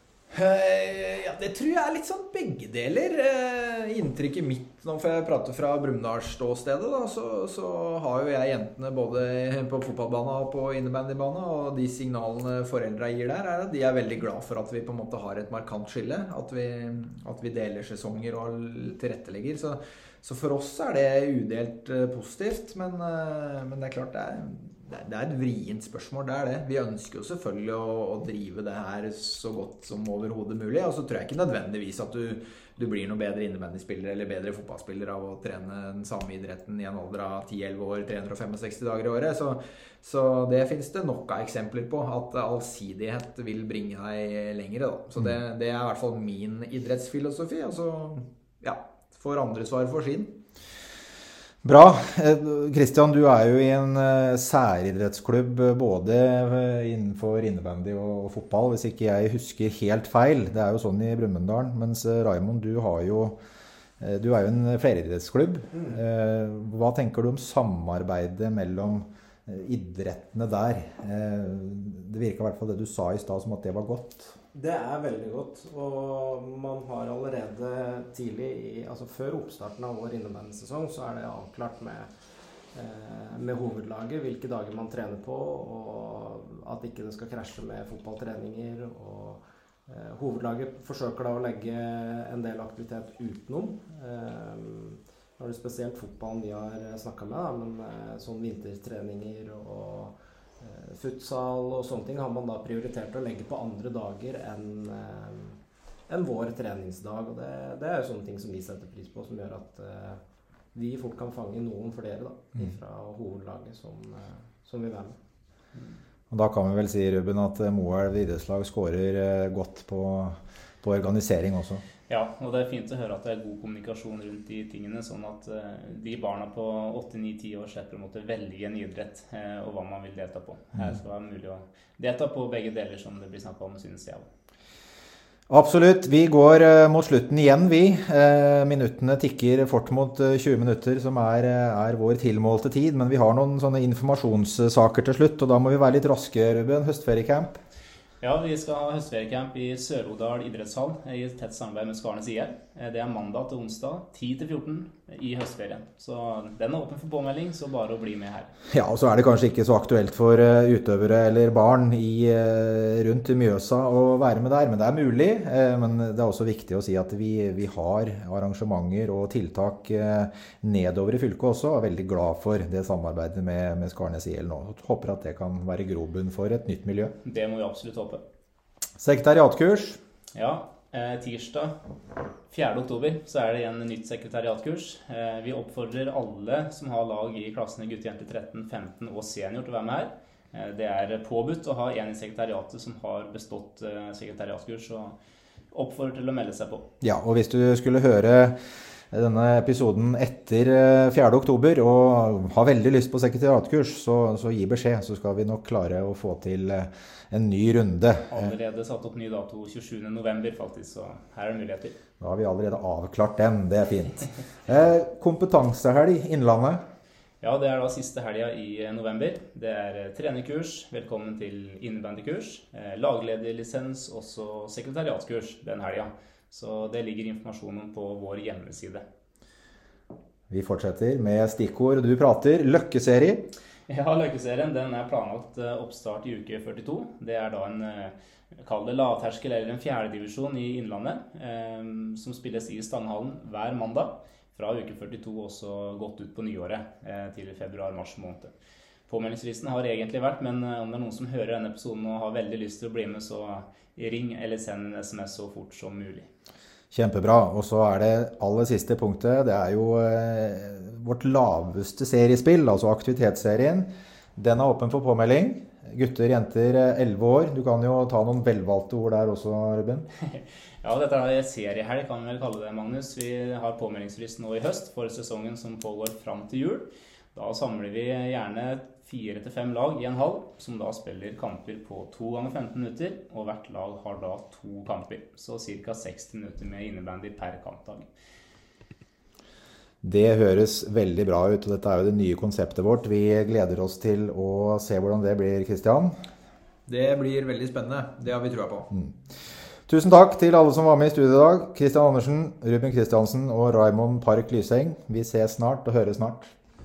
Uh, ja, det tror jeg er litt sånn begge deler. Uh, inntrykket mitt nå får jeg prate fra Brumunddal-ståstedet, så, så, har jo jeg jentene både på fotballbanen og på innebandybanen. Og de signalene foreldra gir der, er at de er veldig glad for at vi på en måte har et markant skille. At vi, at vi deler sesonger og tilrettelegger. Så, så, for oss er det udelt uh, positivt. Men, men det er klart det er det er et vrient spørsmål, det er det. Vi ønsker jo selvfølgelig å, å drive det her så godt som overhodet mulig. Og så tror jeg ikke nødvendigvis at du, du blir noe bedre innebandyspiller eller bedre fotballspiller av å trene den samme idretten i en alder av 10-11 år, 365 dager i året. Så, så det finnes det nok av eksempler på. At allsidighet vil bringe deg lenger. Da. Så det, mm. det er i hvert fall min idrettsfilosofi. Og så ja, får andre svar for sin. Bra. Kristian, eh, du er jo i en eh, særidrettsklubb eh, både innenfor innebandy og fotball, hvis ikke jeg husker helt feil. Det er jo sånn i Brumunddal. Mens Raimond, du, jo, du er jo en fleridrettsklubb. Mm. Hva tenker du om samarbeidet mellom idrettene der? Det virka i hvert fall det du sa i stad som at det var godt. Det er veldig godt. Og man har allerede tidlig, altså før oppstarten av vår innebandysesong, så er det avklart med, eh, med, hovedlaget hvilke dager man trener på, og at ikke det skal krasje med fotballtreninger. og eh, Hovedlaget forsøker da å legge en del aktivitet utenom. Eh, nå er det spesielt fotballen vi har snakka med, da, men eh, sånn vintertreninger og Eh, futsal og sånne ting har man da prioritert å legge på andre dager enn eh, en vår treningsdag. Og det, det, er jo sånne ting som vi setter pris på, som gjør at vi fort kan fange noen flere da, mm. fra hovedlaget som, som vil være med. Og Da kan vi vel si Ruben, at Moelv idrettslag skårer godt på, på organisering også? Ja, og det er fint å høre at det er god kommunikasjon rundt de tingene, sånn at uh, de barna på 8-9-10 år slipper å måtte velge en idrett uh, og hva man vil delta på. Her skal det være mulig å delta på begge deler, som det blir snakka om, synes jeg. Absolutt. Vi går uh, mot slutten igjen, vi. minuttene tikker fort mot 20 minutter, som er, er, vår tilmålte tid. Men vi har noen sånne informasjonssaker til slutt, og da må vi være litt raske, Ruben. Høstferiecamp. Ja, vi skal ha høstferiecamp i Sør-Odal idrettshall i tett samarbeid med Skarnes IL. Eh, det er mandag til onsdag 10 til 14 i høstferien. Så den er åpen for påmelding, så bare å bli med her. Ja, og så er det kanskje ikke så aktuelt for eh, utøvere eller barn i, eh, rundt Mjøsa å være med der, men det er mulig. Men det er også viktig å si at vi, vi har arrangementer og tiltak nedover i fylket også. Og er veldig glad for det samarbeidet med, med Skarnes IL nå. Håper at det kan være grobunn for et nytt miljø. Det må vi absolutt håpe. Sekretariatkurs. Ja, Tirsdag tirsdag 4.10 så er det igjen nytt sekretariatkurs. Eh, vi oppfordrer alle som har lag i klassene guttejenter 13, 15 og senior til å være med her. Eh, det er påbudt å ha en i sekretariatet som har bestått eh, sekretariatkurs, og oppfordrer til å melde seg på. Ja, og hvis du skulle høre denne episoden etter 4.10 oktober, og har veldig lyst på sekretariatkurs, så, så, gi beskjed, så skal vi nok klare å få til eh, en ny runde. Allerede satt opp ny dato 27.11, faktisk, så her er det muligheter. Da har vi allerede avklart den. Det er fint. Eh, kompetansehelg Innlandet. Ja, det er da siste helga i november. Det er trenerkurs, velkommen til innebandykurs, laglederlisens, også sekretariatkurs den helga. Så det ligger informasjonen på vår hjemmeside. Vi fortsetter med stikkord du prater. Løkkeserie. Ja, Løkkeserien den er planlagt eh, oppstart i uke 42. Det er da en eh, Kall det lavterskel eller en fjerdedivisjon i Innlandet. Eh, som spilles i Stanghallen hver mandag fra uke 42 også godt ut på nyåret eh, til februar-mars måned. Påmeldingsfristen har egentlig vært, men eh, om det er noen som hører denne episoden og har veldig lyst til å bli med, så ring eller send en SMS så fort som mulig. Kjempebra. Og så er det aller siste punktet. Det er jo eh, vårt laveste seriespill, altså aktivitetsserien. Den er åpen for påmelding. Gutter, jenter, 11 år. Du kan jo ta noen velvalgte ord der også, Ruben. Ja, dette er seriehelg, kan vi vel kalle det, Magnus. Vi har påmeldingsfrist nå i høst for sesongen som pågår fram til jul. Da samler vi gjerne fire til fem lag i en hall, som da spiller kamper på to ganger 15 minutter. Og hvert lag har da to kamper, så ca. 60 minutter med innebandy per kampdag. Det høres veldig bra ut, og dette er jo det nye konseptet vårt. Vi gleder oss til å se hvordan det blir, Kristian. Det blir veldig spennende. Det har vi trua på. Mm. Tusen takk til alle som var med i studio i dag. Kristian Andersen, Ruben Kristiansen og Raymond Park Lyseng. Vi ses snart og høres snart.